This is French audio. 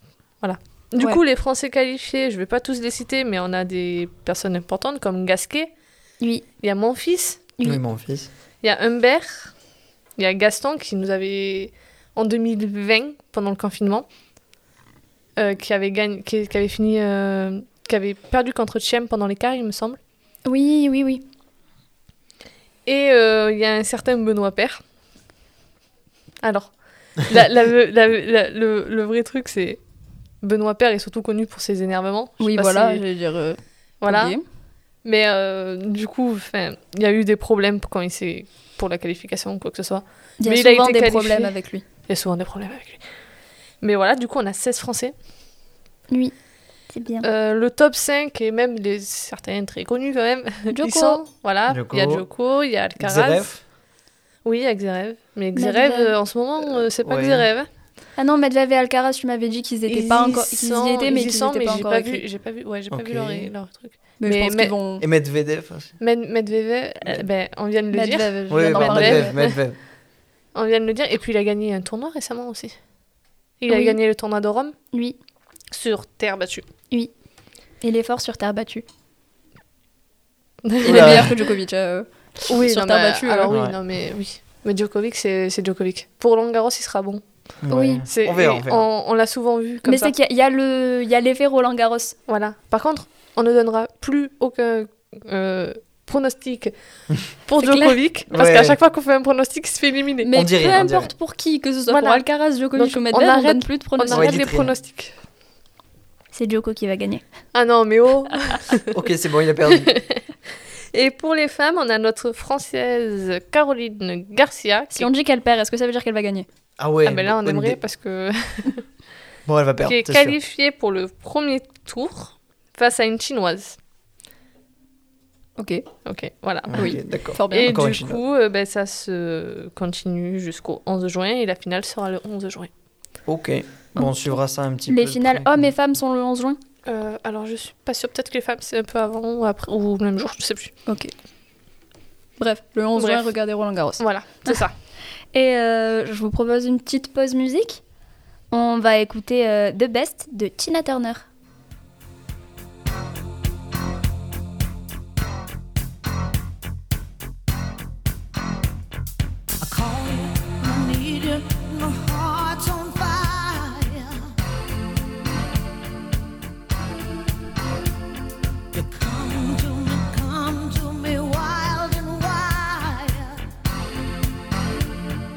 Du Ouais. coup, les Français qualifiés, je vais pas tous les citer, mais on a des personnes importantes comme Gasquet. Oui. Il y a mon fils. Oui. Oui, mon fils. Il y a Humbert. Il y a Gaston qui nous avait en 2020 pendant le confinement, euh, qui avait gagné, qui, qui avait fini, euh, qui avait perdu contre Chiem pendant les quarts, il me semble. Oui, oui, oui. Et euh, il y a un certain Benoît Père. Alors, la- la- la- la- le, le vrai truc, c'est Benoît Père est surtout connu pour ses énervements. Je sais Oui, pas voilà, si- je veux dire. euh, voilà. ok. Mais euh, du coup, 'fin, il y a eu des problèmes quand il s'est pour la qualification ou quoi que ce soit. Il y a Mais il a souvent été des qualifié. problèmes avec lui. Il y a souvent des problèmes avec lui. Mais voilà, du coup, on a 16 Français. Oui. C'est bien. Euh, le top 5, et même les, certains très connus quand même, Djoko. ils sont... Voilà, Djoko. il y a Djoko, il y a Alcaraz. Zverev. Oui, il y a Xerev. Mais Xerev, Medvedev. euh, en ce moment, euh, c'est pas ouais. Xerev. hein. Ah non, Medvedev et Alcaraz, tu m'avais dit qu'ils étaient Ils pas y encore. qu'ils sont, y étaient, mais ils y qu'ils sont, étaient mais pas j'ai encore pas écrits. vu, j'ai pas vu, ouais, j'ai pas vu Ok. leur, leur truc. Mais, je Mais- pense mais- qu'ils vont. Et Medvedev aussi. Med- Medvedev, euh, ben, on vient de le dire. Medvedev, je Oui, viens d'en bah, parler. Medvedev, Medvedev. On vient de le dire. Et puis il a gagné un tournoi récemment aussi. Il a Oui. gagné le tournoi de Rome Oui, sur terre battue. et il est fort sur terre battue. Il Oula. est meilleur que Djokovic. euh. Oui, Sur non, terre mais- battue, Alors alors. oui, non mais oui. Mais Djokovic, c'est c'est Djokovic. Pour Roland Garros, il sera bon. Oui. C'est- On verra, et on verra. on l'a souvent vu comme Mais ça. c'est qu'il y a- il y a le, il y a l'effet Roland Garros. Voilà. Par contre, on ne donnera plus aucun euh, pronostic pour C'est clair. Djokovic parce Ouais. qu'à chaque fois qu'on fait un pronostic, il se fait éliminer. Mais dirait, peu on importe dirait. pour qui, que ce soit Voilà. pour Alcaraz, Djokovic Donc, ou on Medvedev, on, arrête- donne plus de on pronostics. Ouais, arrête les dites rien. pronostics. C'est Djoko qui va gagner. Ah non, mais oh Ok, c'est bon, il a perdu. Et pour les femmes, on a notre française Caroline Garcia. qui- Si on dit qu'elle perd, est-ce que ça veut dire qu'elle va gagner Ah ouais. Ah ben là, on bonne aimerait idée. parce que Bon, elle va perdre. qui est c'est sûr. qualifiée pour le premier tour face à une chinoise. Ok, Ok, voilà. Ah, Ok, Oui. D'accord. fort bien. Et Encore une du Chinoise. coup, euh, ben, ça se continue jusqu'au 11 juin et la finale sera le 11 juin. Ok. Bon, on suivra ça un petit peu. Les finales hommes et femmes sont le 11 juin Euh, alors, je suis pas sûre. Peut-être que les femmes, c'est un peu avant ou après, ou le même jour, je sais plus. Ok. Bref, le 11 Bref. juin, regardez Roland Garros. Voilà, c'est ça. Et euh, je vous propose une petite pause musique. On va écouter euh, The Best de Tina Turner. I call you, I need you, my heart's on fire. You come to me, come to me, wild and wild.